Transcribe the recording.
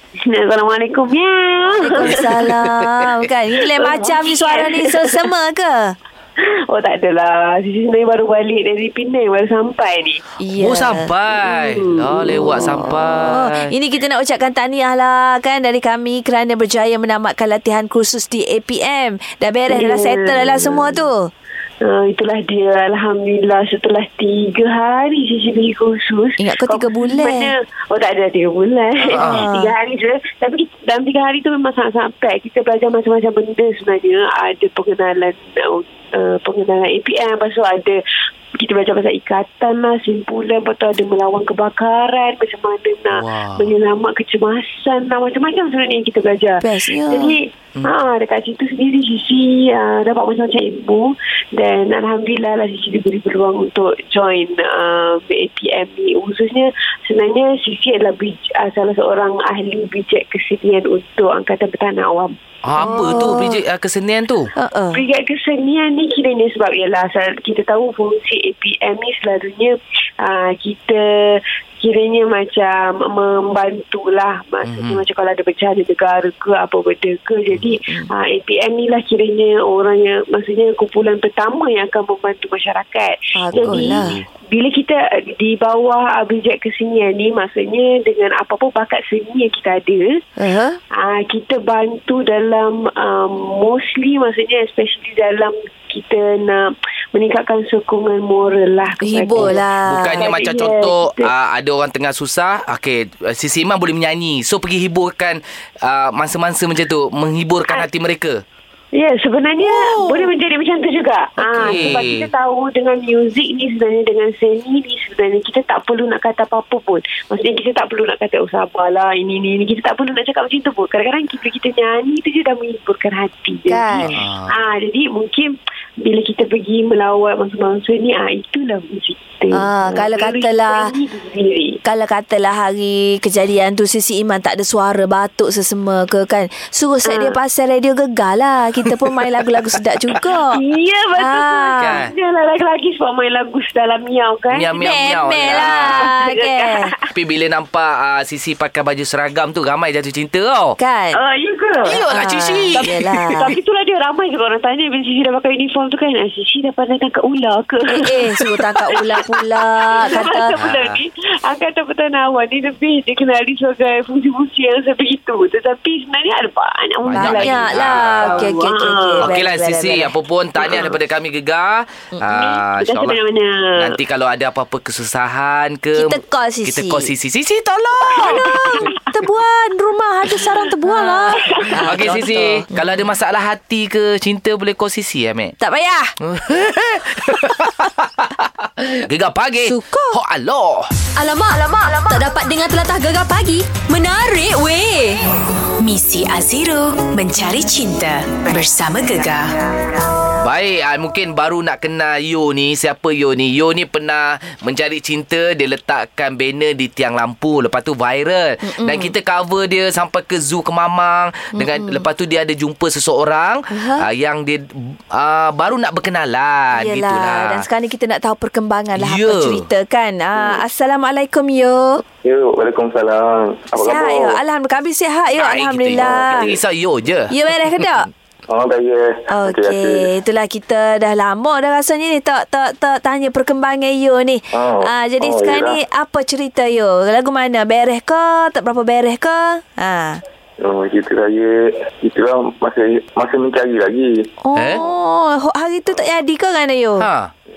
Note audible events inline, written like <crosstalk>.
Assalamualaikum. Ya. <laughs> Salam kan. Ini lain macam ni suara ni sesama ke? <laughs> Oh tak adalah. Sisi sebenarnya baru balik dari Penang. Baru sampai ni. Oh sampai Hmm. Dah lewat sampai Oh, Ini kita nak ucapkan tahniah lah kan dari kami kerana berjaya menamatkan latihan kursus di APM. Dah beres Oh. Ya. dah settle lah semua tu. Uh, itulah dia. Alhamdulillah setelah tiga hari Sisi pergi kursus. Ingat kau tiga bulan. Mana? Oh tak ada tiga bulan. Ah. <laughs> tiga hari je. Tapi dalam tiga hari tu memang sangat-sangat pack. Kita belajar macam-macam benda sebenarnya. Ada pengenalan uh, pengenalan APM. Lepas tu ada kita belajar pasal ikatan lah, simpulan. Lepas tu ada melawan kebakaran. Macam mana nak Wah. menyelamat kecemasan lah. Macam-macam sebenarnya yang kita belajar. Bestnya. Jadi hmm. ha, dekat situ sendiri Sisi uh, dapat macam-macam ilmu dan Alhamdulillah lah Sisi diberi peluang untuk join uh, APM ni. Khususnya sebenarnya Sisi adalah bij, uh, salah seorang ahli bijak kesenian untuk Angkatan Pertahanan Awam. ha, Apa tu Oh. Bridget uh, kesenian tu Uh-uh. Brigad kesenian ni kiranya sebab ialah sel- kita tahu fungsi APM ni selalunya uh, kita kiranya macam membantulah maksudnya mm-hmm. macam kalau ada bencana negara ke apa benda ke jadi mm-hmm. uh, APM ni lah kiranya orang yang maksudnya kumpulan pertama yang akan membantu masyarakat jadi Baguslah. bila kita uh, di bawah uh, Brigad kesenian ni maksudnya dengan apa-apa bakat seni yang kita ada Uh-huh. Uh, kita bantu dalam um, mostly maksudnya especially dalam kita nak meningkatkan sokongan moral lah. kepada- Hibur lah. Bukannya Ah, macam ya, contoh kita- uh, ada orang tengah susah, okey uh, Sisi Iman boleh menyanyi. So pergi hiburkan uh, mangsa-mangsa macam tu, menghiburkan hati mereka. Ya, yeah, sebenarnya oh. boleh menjadi macam tu juga. Okay. Ha, Okey. sebab kita tahu dengan muzik ni sebenarnya dengan seni ni sebenarnya kita tak perlu nak kata apa-apa pun. Maksudnya kita tak perlu nak kata oh sabarlah ini ni ni kita tak perlu nak cakap macam tu pun. Kadang-kadang kita, kita nyanyi tu je dah menghiburkan hati. je. Kan. Ah, jadi mungkin bila kita pergi melawat mangsa-mangsa ni ah itulah muzik kita. Ah, kalau Diri katalah- kita ni sendiri. Kalau katalah hari kejadian tu Sisi Iman tak ada suara Batuk sesema ke kan Suruh set dia pasal radio gegar lah Kita pun main lagu-lagu sedap juga <laughs> Ya betul Oh. ah. Ah. Jangan lagi-lagi sebab main lagu dalam miau kan Miau, miau, miau. Memel lah. lah <laughs> kan Tapi bila nampak uh, Sisi pakai baju seragam tu ramai jatuh cinta tau. Kan Ah, ya ke? Eh, Iyalah Ah, Cici. tak apalah. Tapi itulah dia ramai juga orang tanya Bila Sisi dah pakai uniform tu kan ah, Sisi dah pandai tangkap ular ke? <laughs> Eh, eh suruh tangkap ular pula Kata Kata benda ni Angkatan Pertahanan Awam ni Lebih dikenali sebagai Fungsi-fungsi yang sebegitu Tetapi sebenarnya ada banyak fungsi lain. Ah, Banyak lah Okey, okey, okey okey. Okey Baik, lah baik, baik, Sisi baik. Apa pun Tahniah daripada kami Gegar Ah, Terima kasih InsyaAllah banyak-banyak. Nanti kalau ada apa-apa kesusahan ke Kita call Sisi. Kita call Sisi Sisi tolong Terbuan rumah Ada sarang terbuan lah Okey Sisi Kalau ada masalah hati ke Cinta boleh call Sisi ya Mek Tak payah <laughs> Gegar pagi Suka. Ho aloh Alamak, alamak, alamak. Tak dapat dengar telatah gegar pagi. Menarik weh. Misi Aziro mencari cinta bersama Gegar. Baik, ah, mungkin baru nak kenal Yo ni. Siapa Yo ni? Yo ni pernah mencari cinta, dia letakkan banner di tiang lampu. Lepas tu viral. Mm-mm. Dan kita cover dia sampai ke zoo Kemamang. Dengan lepas tu dia ada jumpa seseorang uh-huh. yang dia uh, baru nak berkenalan. Yelah Gitulah. Dan sekarang ni kita nak tahu perkembangan lah Apa Ya. cerita kan ah, Assalamualaikum yo Ya, Waalaikumsalam. Apa Sihat ya. khabar? yo Alhamdulillah Kami sihat Baik yo kita, Yo. <laughs> Alhamdulillah Kita risau Yo je. <laughs> Ya beres ke tak? Oh, saya. Okey, itulah kita dah lama dah rasanya ni tak tak tak tanya perkembangan you ni. Oh. Ah, jadi Oh, sekarang yelah. ni apa cerita you? Lagu mana? Bereh ke? Tak berapa bereh ke? Ha. Oh, cerita saya, cerita lah masih, masih mencari lagi. Oh, Eh? ho- hari tu tak jadi ke kerana you? Ha. Ha.